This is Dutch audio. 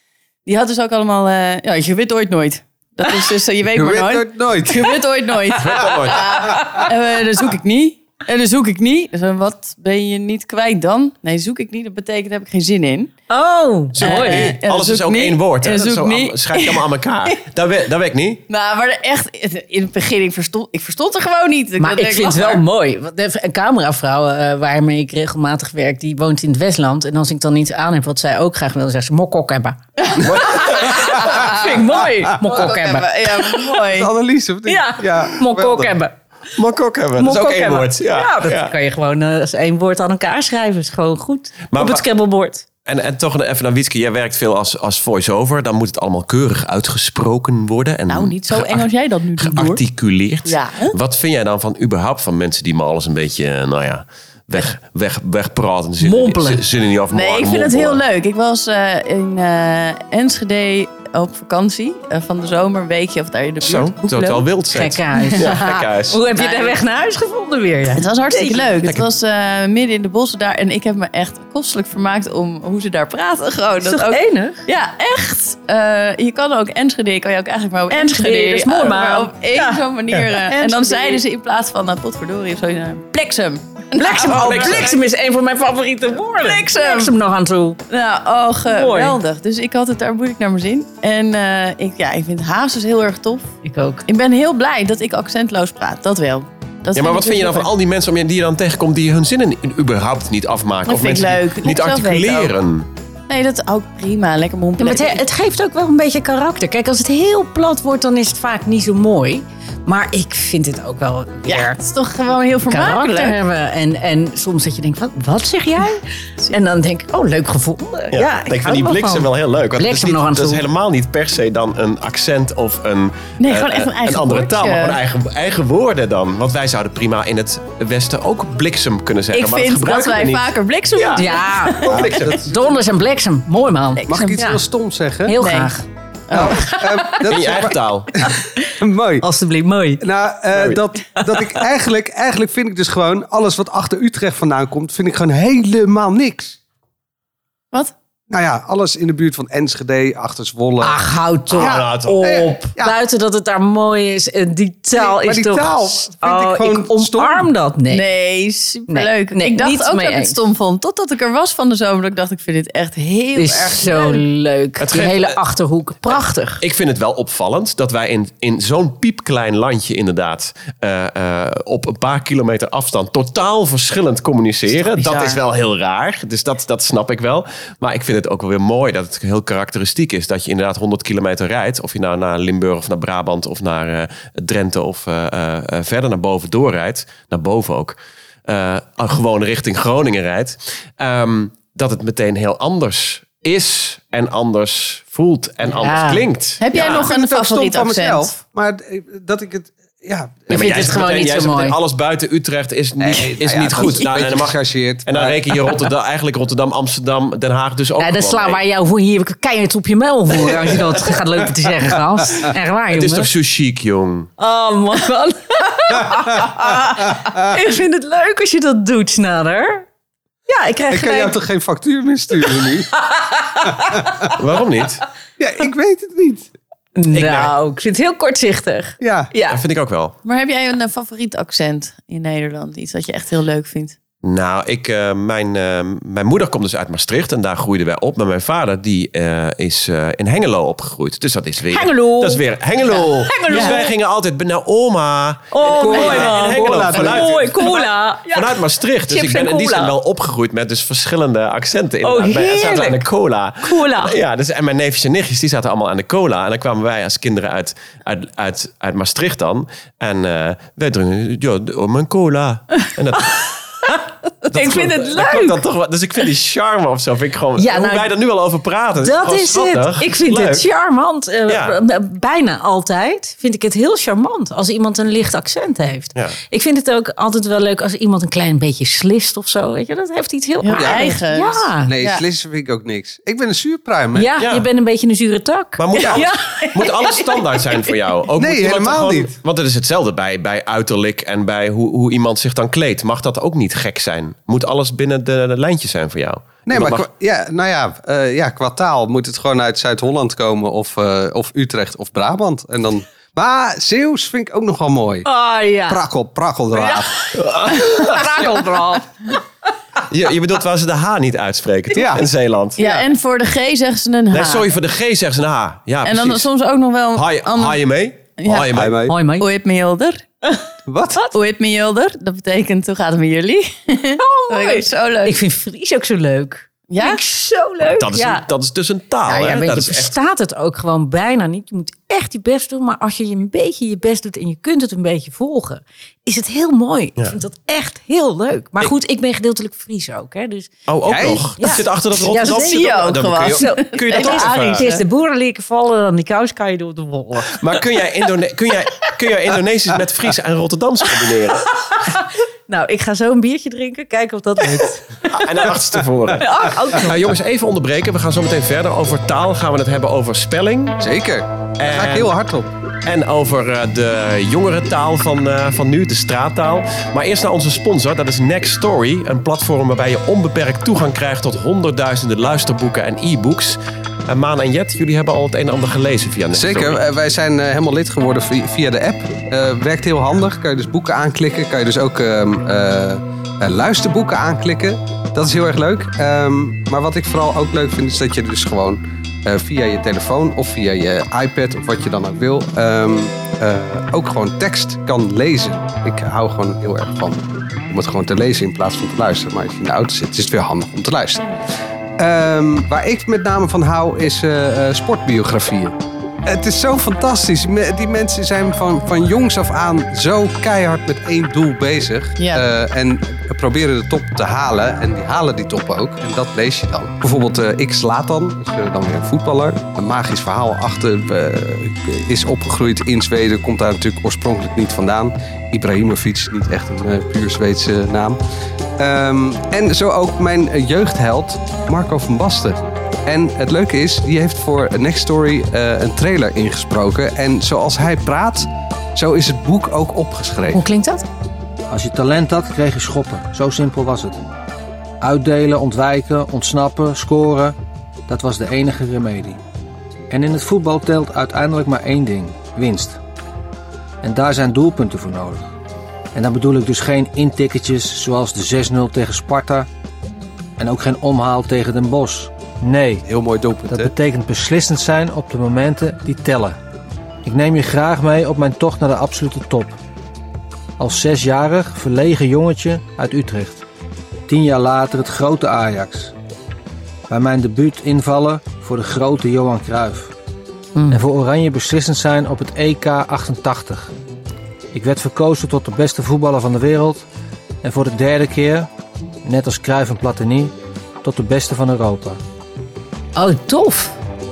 Die had dus ook allemaal, eh, ja, je weet ooit nooit. Dat is dus, eh, je weet Je maar weet nooit. nooit. nooit. Je weet ooit nooit. En eh, dan zoek ik niet. En dan zoek ik niet. Dus, eh, wat ben je niet kwijt dan? Nee, zoek ik niet. Dat betekent, daar heb ik geen zin in. Oh, Zoek mooi. niet. eh, Alles is zoek ook niet. één woord. hè. Eh, Dat is zoek zo aan- niet. Schrijf je allemaal aan elkaar. dat, we, dat weet ik niet. Nou, maar echt, in het begin, ik verstond, ik verstond er gewoon niet. Maar ik dacht, vind het lach wel maar. mooi. Want de- Een cameravrouw eh, waarmee ik regelmatig werk, die woont in het Westland. En als ik dan iets aan heb wat zij ook graag wil, dan zegt ze mokkok hebben. vind ik mooi. Oh, Mokkok hebben. eh, Ja, mooi. Annelies, of niet? Ja, geweldig. mokkok hebben. Mokok hebben. Dat is ook Mokkok één hebben. woord. Ja, Ja, dat ja. kan je gewoon eh, als één woord aan elkaar schrijven. is gewoon goed. Maar Op het wa- scrabblebord. En, en toch even naar Wietske. Jij werkt veel als, als voice-over. Dan moet het allemaal keurig uitgesproken worden. En Nou, niet zo gear- eng als jij dat nu doet, hoor. Gearticuleerd. Ja, hè? Wat vind jij dan van überhaupt van mensen die maar alles een beetje, eh, nou ja, weg, weg, wegpraten. Zin, Mompelen. zin- Zin in niet af. Nee, ik vind het mompelen. heel leuk. Ik was eh, in eh, Enschede op vakantie eh, van de zomer, een weekje of daar in de Zo, buurt. terwijl het al wild zijn. Gekhuis. Ja, gekhuis. Hoe heb je Nee. de weg naar huis gevonden weer? Ja? Het was hartstikke leuk. Het was eh, midden in de bossen daar en ik heb me echt kostelijk vermaakt om hoe ze daar praten. Gewoon, Dat is toch enig? Ja, echt. Eh, je kan ook Enschede, kan je ook eigenlijk maar op Enschede, Enschede. dat is mooi, eh, maar- op één zo'n manier. eh, en dan Enschede. zeiden ze in plaats van, nou, potverdorie of zo, eh, bliksem. Bliksem, oh, bliksem is een van mijn favoriete woorden. Nou, Bliksem. bliksem nog aan toe. Nou, oh, geweldig. Dus ik had het daar moeilijk naar mijn zin. En eh, ik, ja, ik vind hazes heel erg tof. Ik ook. Ik ben heel blij dat ik accentloos praat. Dat dus wel. Dat Ja, maar wat vind je dan van al die mensen om je- die je dan tegenkomt die hun zinnen in- überhaupt niet afmaken? Dat of vind ik mensen die leuk. Moet niet ik zelf weten articuleren. van... Nee, dat ook prima. Lekker mompelen. het, het geeft ook wel een beetje karakter. Kijk, als het heel plat wordt, dan is het vaak niet zo mooi. Maar ik vind het ook wel weer... Ja, het is toch gewoon heel karakter vermakelijk. hebben. En, en soms dat je denkt, wat, wat zeg jij? En dan denk ik, oh, leuk gevonden. Ja, ik denk van die bliksem wel heel leuk. Want het is, Bliksem niet- nog aan dat is toe. helemaal niet per se dan een accent of een, Nee, eh, gewoon echt een eigen andere woordje. taal. Maar gewoon eigen, eigen woorden dan. Want wij zouden prima in het Westen ook bliksem kunnen zeggen. Ik maar vind dat gebruiken we wij niet. vaker bliksem Ja. moeten Ja, Oh, bliksem. donders en bliksem. Mooi man. Mag ik iets Ja. heel stoms zeggen? Heel Nee. graag. Ehm, dat In is je eigen taal. mooi. Alsjeblieft, mooi. Nou, eh, Mooi. dat, dat ik eigenlijk, eigenlijk vind ik dus gewoon alles wat achter Utrecht vandaan komt, vind ik gewoon helemaal niks. Wat? Nou ja, alles in de buurt van Enschede, achter Zwolle. Ach, houd toch Ah, nou, toch. op. Ja. Buiten dat het daar mooi is. En die taal Nee, maar is die toch... taal vind ik oh, gewoon omarm stom. dat. Nee. Nee, superleuk. Nee, nee, ik niet dacht mee ook dat ik het eens. stom vond. Totdat ik er was van de zomer. Dat ik dacht, ik vind dit echt heel Het is erg zo leuk. leuk. Het die geeft- hele Achterhoek. Prachtig. Ik vind het wel opvallend dat wij in, in zo'n piepklein landje inderdaad eh, eh, op een paar kilometer afstand totaal verschillend communiceren. Is toch dat bizar? is wel heel raar, dus dat, dat snap ik wel. Maar ik vind het ook wel weer mooi dat het heel karakteristiek is dat je inderdaad 100 kilometer rijdt. Of je nou naar Limburg of naar Brabant of naar eh, Drenthe of eh, eh, eh, verder naar boven doorrijdt. Naar boven ook. eh, gewoon richting Groningen rijdt. ehm, dat het meteen heel anders is en anders voelt en anders Ja. klinkt. Heb jij Ja. nog een Ik vind het ook stom favoriet van accent? mezelf, maar eh, dat ik het, ja, Nee, vindt het zegt gewoon niet jij zo zegt mooi. meteen, Alles buiten Utrecht is niet, is niet goed. Nou, en, dan mag, gechargeerd. en dan reken je Rotterdam, eigenlijk Rotterdam, Amsterdam, Den Haag dus ook Ja, dat gewoon sla mee. waar jou voor hier keihard op je mel voor. Als je dat gaat lopen te zeggen, gast. Echt waar, Het is toch jongen. zo chic, jong? Oh, man. ik vind het leuk als je dat doet, Snader. Ja, ik krijg ik kan jou gelijk... toch geen factuur meer sturen nu? Waarom niet? ja, ik weet het niet. Nou, ik vind het heel kortzichtig. Ja. Dat vind ik ook wel. Maar heb jij een eh, favoriet accent in Nederland? Iets wat je echt heel leuk vindt? Nou, ik, eh, mijn, eh, mijn moeder komt dus uit Maastricht en daar groeiden wij op. Maar mijn vader die, eh, is eh, in Hengelo opgegroeid. Dus dat is weer... Hengelo. Dat is weer Hengelo. Dus wij gingen altijd naar oma. Oh, mooi in man. Hengelo. Cola vanuit, Mooi, cola. Ja. vanuit Maastricht. Dus Chips ik ben en in die cola. zin wel opgegroeid met dus verschillende accenten. Oh, inderdaad. Wij zaten aan de heerlijk. cola. Cola. Ja, dus, en mijn neefjes en nichtjes die zaten allemaal aan de cola. En dan kwamen wij als kinderen uit, uit, uit, uit Maastricht dan. En eh wij dronken, ja, om een cola. En dat, ik vind het dat klopt leuk. dan toch wel. Dus ik vind die charme of zo, vind ik gewoon, Ja, hoe nou, wij er nu al over praten. Dat gewoon is schattig. het. Ik vind Leuk. het charmant. Eh, Ja. b- b- Bijna altijd vind ik het heel charmant als iemand een licht accent heeft. Ja. Ik vind het ook altijd wel leuk als iemand een klein beetje slist of zo. Weet je, dat heeft iets heel Heel aardigs. eigens. Ja. Nee, Ja. slissen vind ik ook niks. Ik ben een zuurpruim. hè? Ja, Ja. je bent een beetje een zure tak. Maar moet, alles, Ja. moet alles standaard zijn voor jou? Ook Nee, moet iemand er helemaal gewoon- niet. Want het is hetzelfde bij, bij uiterlijk en bij hoe, hoe iemand zich dan kleedt. Mag dat ook niet gek zijn? Moet alles binnen de, de lijntjes zijn voor jou? Nee, Iemand maar mag- qua- ja, nou ja, eh, ja, qua taal moet het gewoon uit Zuid-Holland komen of, eh, of Utrecht of Brabant. En dan, maar Zeeuws vind ik ook nog wel mooi. Oh ja. Prakkel, prakkel eraf. je, je bedoelt waar ze de H niet uitspreken, toch? Ja. In Zeeland. Ja, en voor de G zeggen ze een H. Nee, sorry, voor de G zeggen ze een H. Ja, en dan precies. soms ook nog wel... een Haai- ander- haai je mee? Ja. Haai je mee? Hi, mate. Hoi, man. Hoe heet me Hilder? Wat? Hoe heet me Hilder? Dat betekent, hoe gaat het met jullie? Oh, Dat vind ik mooi. zo leuk. Ik vind Fries ook zo leuk. Ja? Vind ik zo leuk. Dat is, ja. dat is dus een taal. Nou ja, hè? maar Dat je is echt- verstaat het ook gewoon bijna niet. Je moet echt je best doen. Maar als je een beetje je best doet en je kunt het een beetje volgen, is het heel mooi. Ik vind dat echt heel leuk. Maar goed, ik ben gedeeltelijk Fries ook. Hè, dus Oh, ook Jij? nog. Dat Ja. zit achter dat Ja, Rotterdam. dat zie je zit ook dan kun je gewoon. ook- Kun je dat het ook is, even- het is de boerenlikken vallen dan die kous kan je door de wollen. Maar kun jij, Indone- kun, jij, kun jij Indonesisch met Fries en Rotterdams combineren? Nou, ik ga zo een biertje drinken. Kijken of dat lukt. En hij achter tevoren. Ach, ook nog. Nou jongens, even onderbreken. We gaan zo meteen verder. Over taal gaan we het hebben over spelling. Zeker. Daar ga ik En- heel hard op. En over eh, de jongere taal van, eh, van nu, de straattaal. Maar eerst naar onze sponsor, dat is Next Story. Een platform waarbij je onbeperkt toegang krijgt tot honderdduizenden luisterboeken en e-books. En Maan en Jet, jullie hebben al het een en ander gelezen via Next Zeker, Story. eh, wij zijn eh, helemaal lid geworden vi- via de app. Eh, werkt heel handig, kan je dus boeken aanklikken. Kan je dus ook ehm, eh, eh, luisterboeken aanklikken. Dat is heel erg leuk. Ehm, maar wat ik vooral ook leuk vind, is dat je dus gewoon eh, via je telefoon of via je iPad of wat je dan ook wil, ehm, eh, ook gewoon tekst kan lezen. Ik hou gewoon heel erg van om het gewoon te lezen in plaats van te luisteren. Maar als je in de auto zit, is het weer handig om te luisteren. Ehm, waar ik met name van hou, is eh, eh, sportbiografieën. Het is zo fantastisch. Me- Die mensen zijn van, van jongs af aan zo keihard met één doel bezig. Ja. Eh, en proberen de top te halen. En die halen die top ook. En dat lees je dan. Bijvoorbeeld eh ik Slatan, dus, eh, dan weer een voetballer. Een magisch verhaal achter. eh, is opgegroeid in Zweden. Komt daar natuurlijk oorspronkelijk niet vandaan. Ibrahimovic, niet echt een eh, puur Zweedse naam. Ehm, en zo ook mijn eh, jeugdheld Marco van Basten. En het leuke is, die heeft voor Next Story eh, een trailer ingesproken. En zoals hij praat, zo is het boek ook opgeschreven. Hoe klinkt dat? Als je talent had, kreeg je schoppen. Zo simpel was het. Uitdelen, ontwijken, ontsnappen, scoren. Dat was de enige remedie. En in het voetbal telt uiteindelijk maar één ding: winst. En daar zijn doelpunten voor nodig. En dan bedoel ik dus geen intikketjes zoals de 6-0 tegen Sparta. En ook geen omhaal tegen Den Bosch. Nee. Heel mooi doelpunt, Dat hè? betekent beslissend zijn op de momenten die tellen. Ik neem je graag mee op mijn tocht naar de absolute top. Als zesjarig verlegen jongetje uit Utrecht. Tien jaar later het grote Ajax. Bij mijn debuut invallen voor de grote Johan Cruijff. En voor Oranje beslissend zijn op het EK 88. Ik werd verkozen tot de beste voetballer van de wereld. En voor de derde keer, net als Cruijff en Platini, tot de beste van Europa. Oh, tof.